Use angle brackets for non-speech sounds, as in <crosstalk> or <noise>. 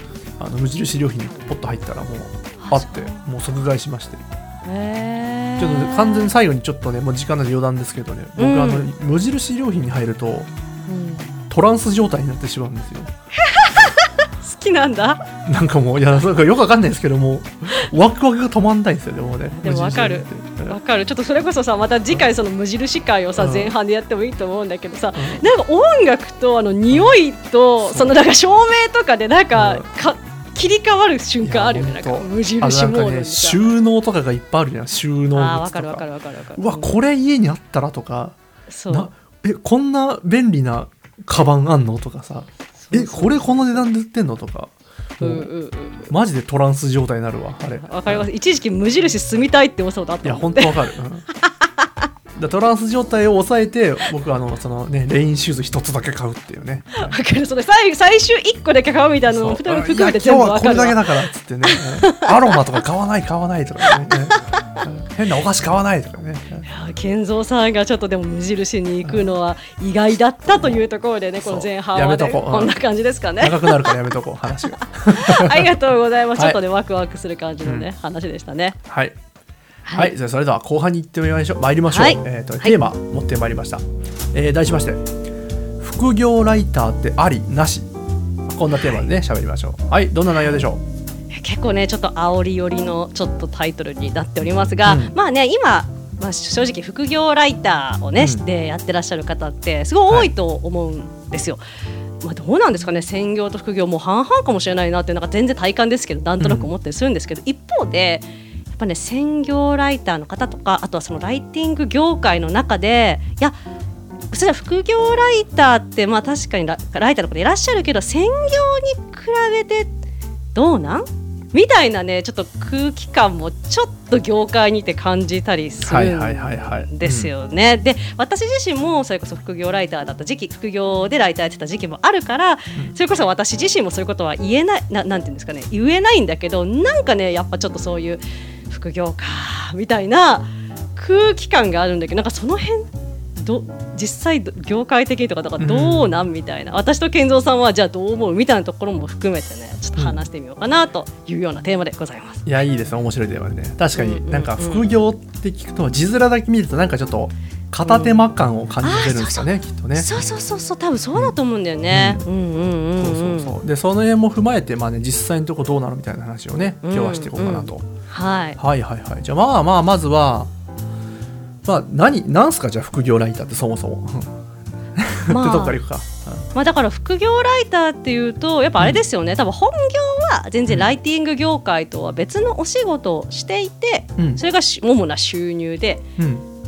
あの無印良品にポッと入ったらもうあってもう即買いしましてへーちょっとね完全に最後にちょっとねもう時間なんで余談ですけどね僕、うんあの無印良品に入るとうんトランス状態になってしまうんですよ好きなんだなんかもういやなんかよくわかんないですけどもうワクワクが止まんないんですよねもうねでもわかる無印良品ってわかるちょっとそれこそさまた次回その無印会をさうん前半でやってもいいと思うんだけどさうんなんか音楽とあの匂いとそうそのなんか照明とかでなんうんかか切り替わる瞬間あるよねいなやんかほんと無あ印なモんードかみたいねな収納とかがいっぱいあるじゃん収納あーグッズとわかるわかるわかるわかるうわこれ家にあったらとかそうなえこんな便利なカバンあんのとかさえこれこの値段で売ってんのとかうもんううんうんマジでトランス状態になるわあれわかります一時期無印住みたいって思ってたことあっいたやもん本ね当わかる、うん、だからトランス状態を抑えて僕あのそのねレインシューズ一つだけ買うっていうね <laughs> わかるそれ最最終一個で買うみたいなのそもう含めいや今て日全部わはこかれるだけわだからっつってねうんアロマとか買わない買わないとかねうん変なお菓子買わないとかねいや健三さんがちょっとでも無印に行くのは意外だったというところでねこの前そ半うやめはとねこううんこんな感じですかね <laughs> 長くなるからやめとこう話がありがとうございますはちいょっとねワクワクする感じのね話でしたねはいははいい、じゃあそれでは後半に行ってみましょう参りましょう、はいえーとテーマ持ってまいりました、えー題しまして「副業ライターってありなし」こんなテーマでね喋りましょうはいどんな内容でしょ結構ねちょっと煽り寄りのちょっとタイトルになっておりますが、うんまあね今、まあ、正直副業ライターをうね、んしてやってらっしゃる方ってすごい多いと思うんですよ。まあ、どうなんですかね専業と副業もう半々かもしれないなってなんか全然体感ですけどなんとなく思ったりするんですけど、一方でやっぱね専業ライターの方とかあとはそのライティング業界の中でいやそれは副業ライターってまあ確かにラライターの方いらっしゃるけど専業に比べてどうなんみたいなねちょっと空気感もちょっと業界にて感じたりうすはるいんはいはいはいです、よね。で私自身もそれこそ副業ライターだった時期副業でライターやってた時期もあるから、んそれこそ私自身もそういうことは言えないななんていうんですかね言えないんだけどなんかねやっぱちょっとそういう副業かみたいな空気感があるんだけどなんかその辺ど実際ど業界的にとかだからどうなんみたいな、私と健三さんはじゃあどう思うみたいなところも含めてねちょっと話してみようかなというようなテーマでございます。うんいやいいですね面白いテーマでね確かうんうんうにんなんか副業って聞くと字面だけ見るとなんかちょっと片手間感を感じてるんですかね、きっとねそうそうそうそう多分そうだと思うんだよね。うんうんうん、うん、そうそうそうでその辺も踏まえてまあね実際のとこどうなのみたいな話をね今日はしていこうかなと、 <laughs> はい。はいはいはいじゃあまあまあまずはまあ何なんすかじゃあ副業ライターってそもそもまってあとこからいくか、まあだから副業ライターっていうとやっぱあれですよね、多分本業は全然ライティング業界とは別のお仕事をしていてうんうんそれがし主な収入でうん